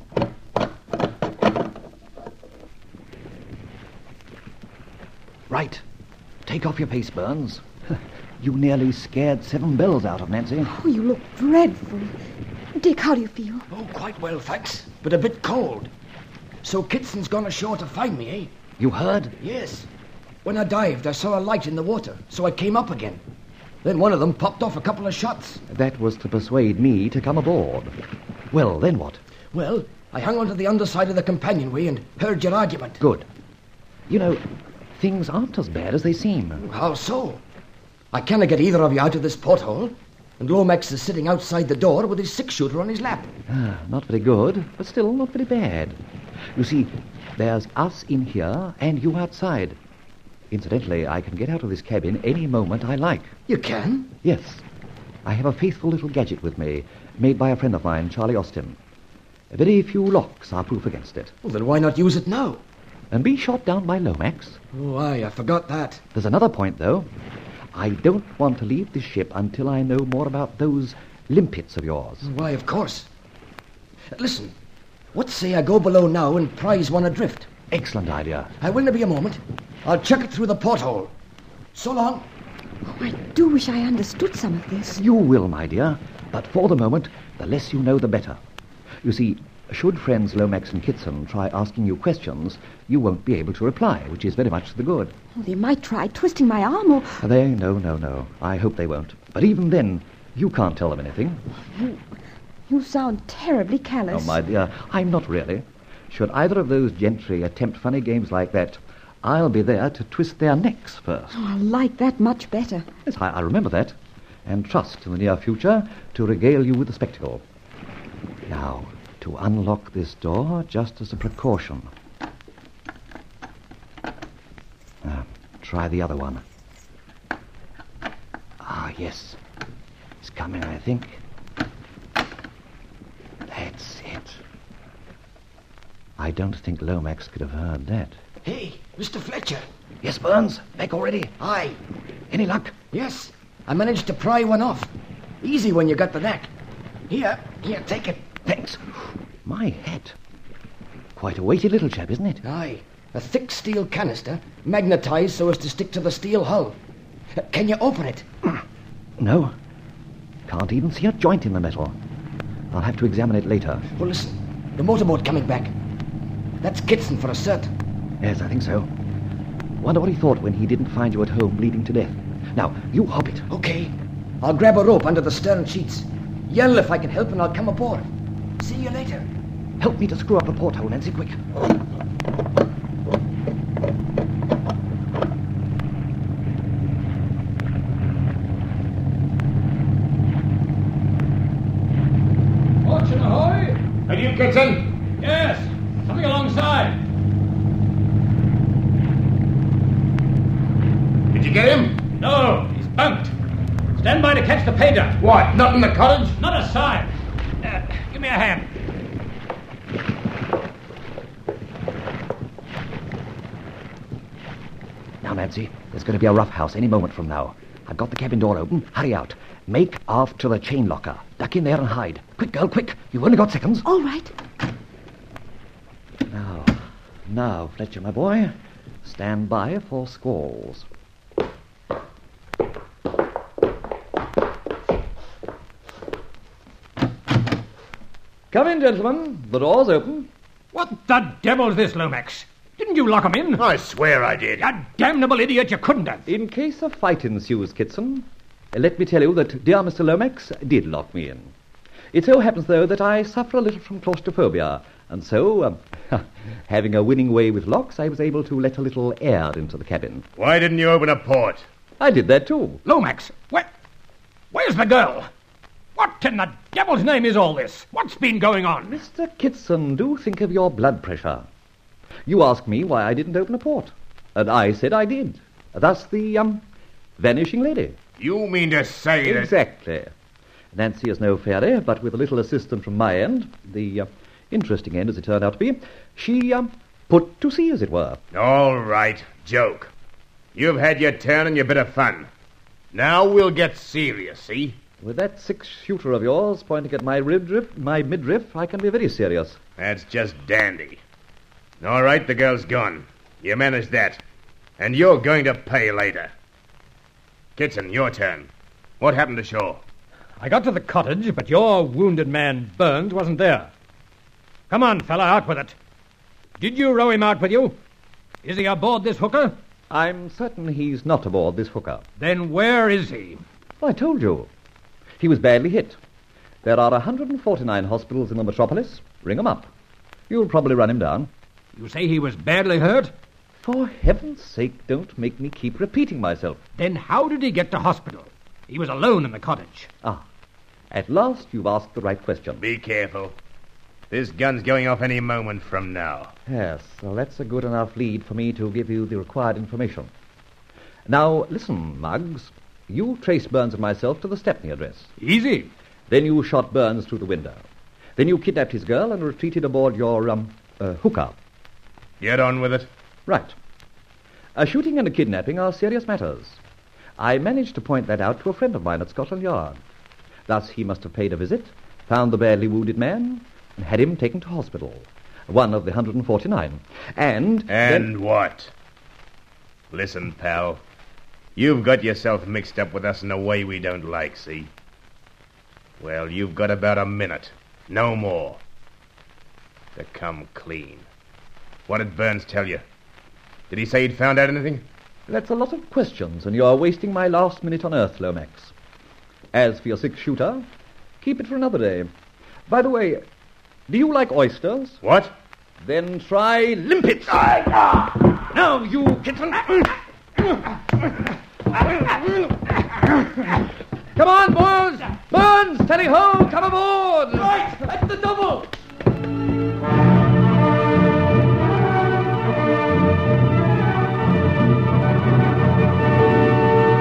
Right. Take off your pace, Burns. You nearly scared seven bells out of Nancy. Oh, you look dreadful. Dick, how do you feel? Oh, quite well, thanks, but a bit cold. So Kitson's gone ashore to find me, eh? You heard? Yes. When I dived, I saw a light in the water, so I came up again. Then one of them popped off a couple of shots. That was to persuade me to come aboard. Well, then what? Well, I hung onto the underside of the companionway and heard your argument. Good. You know, things aren't as bad as they seem. How so? I cannot get either of you out of this porthole, and Lomax is sitting outside the door with his six shooter on his lap. Ah, not very good, but still not very bad. You see, there's us in here and you outside. Incidentally, I can get out of this cabin any moment I like. You can? Yes, I have a faithful little gadget with me, made by a friend of mine, Charlie Austin. Very few locks are proof against it. Well, then why not use it now? And be shot down by Lomax? Oh, aye, I forgot that. There's another point, though. I don't want to leave this ship until I know more about those limpets of yours. Why, of course. Listen, what say I go below now and prize one adrift? Excellent idea. I will not be a moment. I'll chuck it through the porthole. So long. Oh, I do wish I understood some of this. You will, my dear, but for the moment, the less you know, the better. You see, should friends Lomax and Kitson try asking you questions, you won't be able to reply, which is very much to the good. Oh, they might try twisting my arm or. They, no, no, no. I hope they won't. But even then, you can't tell them anything. You sound terribly Oh, callous. my dear, I'm not really. Should either of those gentry attempt funny games like that, I'll be there to twist their necks first. Oh, I like that much better. Yes, I, I remember that, and trust in the near future to regale you with the spectacle. Now, to unlock this door just as a precaution. Ah, try the other one. Ah, yes. It's coming, I think. That's it. I don't think Lomax could have heard that. Hey, Mr. Fletcher. Yes, Burns, back already. Aye. Any luck? Yes, I managed to pry one off. Easy when you got the knack. Here, here, take it. Thanks. My hat. Quite a weighty little chap, isn't it? Aye. A thick steel canister, magnetized so as to stick to the steel hull. Uh, Can you open it? No. Can't even see a joint in the metal. I'll have to examine it later. Well, listen. The motorboat coming back. That's Kitson for a cert. Yes, I think so. Wonder what he thought when he didn't find you at home bleeding to death. Now, you hop it. Okay. I'll grab a rope under the stern sheets. Yell if I can help and I'll come aboard. See you later. Help me to screw up the porthole, Nancy, quick. Fortune ahoy! And you, Kitson? Yes, coming alongside. Did you get him? No, he's bunked. Stand by to catch the painter. What? Not in the cottage? Not a sign. Uh, give me a hand. Now, Nancy, there's going to be a rough house any moment from now. I've got the cabin door open. Hurry out. Make aft to the chain locker. Duck in there and hide. Quick, girl, quick. You've only got seconds. All right. Now, now, Fletcher, my boy, stand by for squalls. Come in, gentlemen. The door's open. What the devil's this, Lomax? Didn't you lock 'em in? I swear I did. You damnable idiot, you couldn't have. In case a fight ensues, Kitson, let me tell you that dear Mr. Lomax did lock me in. It so happens, though, that I suffer a little from claustrophobia, and so, um, having a winning way with locks, I was able to let a little air into the cabin. Why didn't you open a port? I did that, too. Lomax, where, where's the girl? What in the devil's name is all this? What's been going on? Mr. Kitson, do think of your blood pressure. You ask me why I didn't open a port, and I said I did. Thus the, um, vanishing lady. You mean to say that. Exactly. Nancy is no fairy, but with a little assistance from my end, the uh, interesting end as it turned out to be, she um, put to sea, as it were. All right, joke. You've had your turn and your bit of fun. Now we'll get serious, see? With that six shooter of yours pointing at my midriff, my midriff, I can be very serious. That's just dandy. All right, the girl's gone. You managed that. And you're going to pay later. Kitson, your turn. What happened to Shaw? I got to the cottage, but your wounded man, Burns, wasn't there. Come on, fella, out with it. Did you row him out with you? Is he aboard this hooker? I'm certain he's not aboard this hooker. Then where is he? I told you. He was badly hit. There are 149 hospitals in the metropolis. Ring 'em up. You'll probably run him down. You say he was badly hurt? For heaven's sake, don't make me keep repeating myself. Then how did he get to hospital? He was alone in the cottage. Ah, at last you've asked the right question. Be careful. This gun's going off any moment from now. Yes, well, that's a good enough lead for me to give you the required information. Now, listen, Muggs. You traced Burns and myself to the Stepney address. Easy. Then you shot Burns through the window. Then you kidnapped his girl and retreated aboard your, um, uh, hooker. Get on with it. Right. A shooting and a kidnapping are serious matters. I managed to point that out to a friend of mine at Scotland Yard. Thus, he must have paid a visit, found the badly wounded man, and had him taken to hospital. One of the 149. And. And what? Listen, pal. You've got yourself mixed up with us in a way we don't like, see? Well, you've got about a minute, no more, to come clean. What did Burns tell you? Did he say he'd found out anything? That's a lot of questions, and you're wasting my last minute on Earth, Lomax. As for your six shooter, keep it for another day. By the way, do you like oysters? What? Then try limpets. Now, you kitten. Come on, boys! Burns, steady ho! Come aboard! Right, at the double!